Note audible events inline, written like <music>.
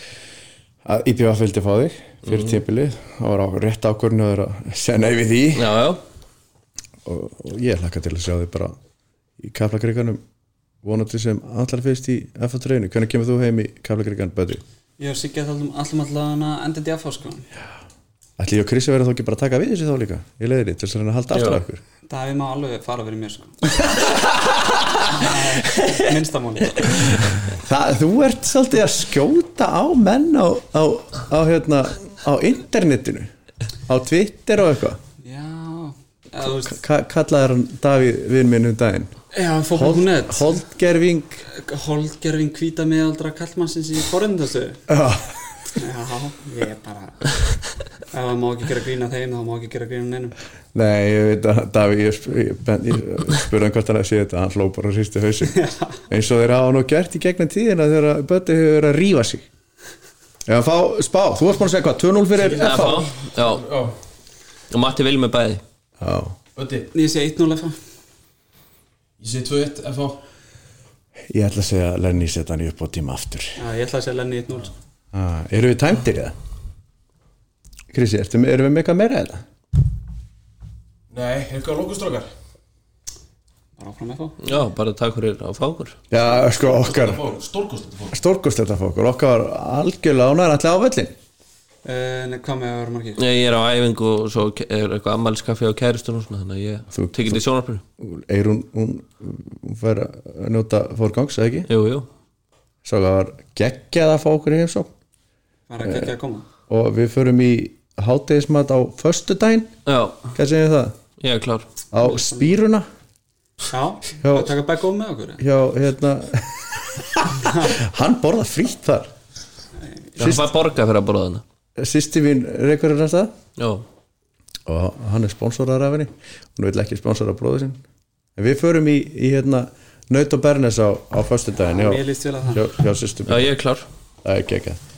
að IPVF vildi fá þig fyrir Mhm. mm. tímpilið, það var á rétt ákvörðinu að segja nei við því já, já, og, og ég hlakka til að sjá þig bara í kaflakrikanum vonandi sem allar fyrst í F-treinu, hvernig kemur þú heim í kaflakrikan Böddi? Ég hef sikkert allum allum allan að enda DF á sko Ætli ég og Krissi verður þá ekki bara að taka við þessu þá líka í leiðinni til þess að reyna að halda aftur af ykkur Það hefði maður alveg fara verið mér sko Minnstamáli Það, þú ert svolítið að skjóta á menn á, á, á, hérna, á internetinu á Twitter og eitthvað Já, eða þú veist Ka kallaði hann Davíð vinn minn um daginn Já, fókbúnet Holdgerving Holgervin kvíta miðaldra kallmannsins í forundastu Já, Já, ég er bara Ef það má ekki gera grína þeim þá má ekki gera grína neinum Nei, ég veit að Davíð ég, sp ég, ben- ég spurði hann hvort hann að sé þetta hann hló bara og hristi hausin eins og þeir hafa nú gert í gegnum tíðina þegar Bötti hefur verið að rífa sig Já, fá, spá, þú varst búin að segja hvað 2-0 fyrir já, FH já. Já, og Matti vil með bæði Já, ötti, Ég sé 1-0 FH ég sé 2-1 FH ég ætla að segja að Lenny setja hann í upp á tíma aftur Já, ég ætla að segja Lenny 1-0 sko. Ah, eru við tæmtir eða? Krissi, ertu, erum við með eitthvað meira eða? Nei, eitthvað lókustrókar Bara áfram FH já, bara takk fyrir á fákur Já, sko, okkar Stórkost þetta fór Stórkostleta fókur, okkar var algjörlega ánæður allir á völlin uh, Nei, hvað með að vera margir? ég er á æfingu og svo ke- er eitthvað ammælskaffi á kæristun og svona þannig að Þú- ég tekið þetta í sjónarpinu Eirún, hún, hún fær að njóta fórgangs, eða ekki? jú, jú, Svo það var geggjað að fá okkur í heimsók Var ekki ekki að koma? og við förum í hátegismat á föstudaginn, já, hvað segir það? ég er klár Á spýruna Já, Já. það taka back home með okkur eða? hjá, hérna <laughs> Hann borða frýtt þar það var borga fyrir að borða þarna Sýsti mín reykurinn að stað já, og hann er sponsorar af henni hún vil ekki sponsora bróðu sinn en við förum í, í hérna Naut og Bernes á, á föstudaginn hjá, Mér líst vel að það hjá, hjá systum já, ég er klár það er geggjað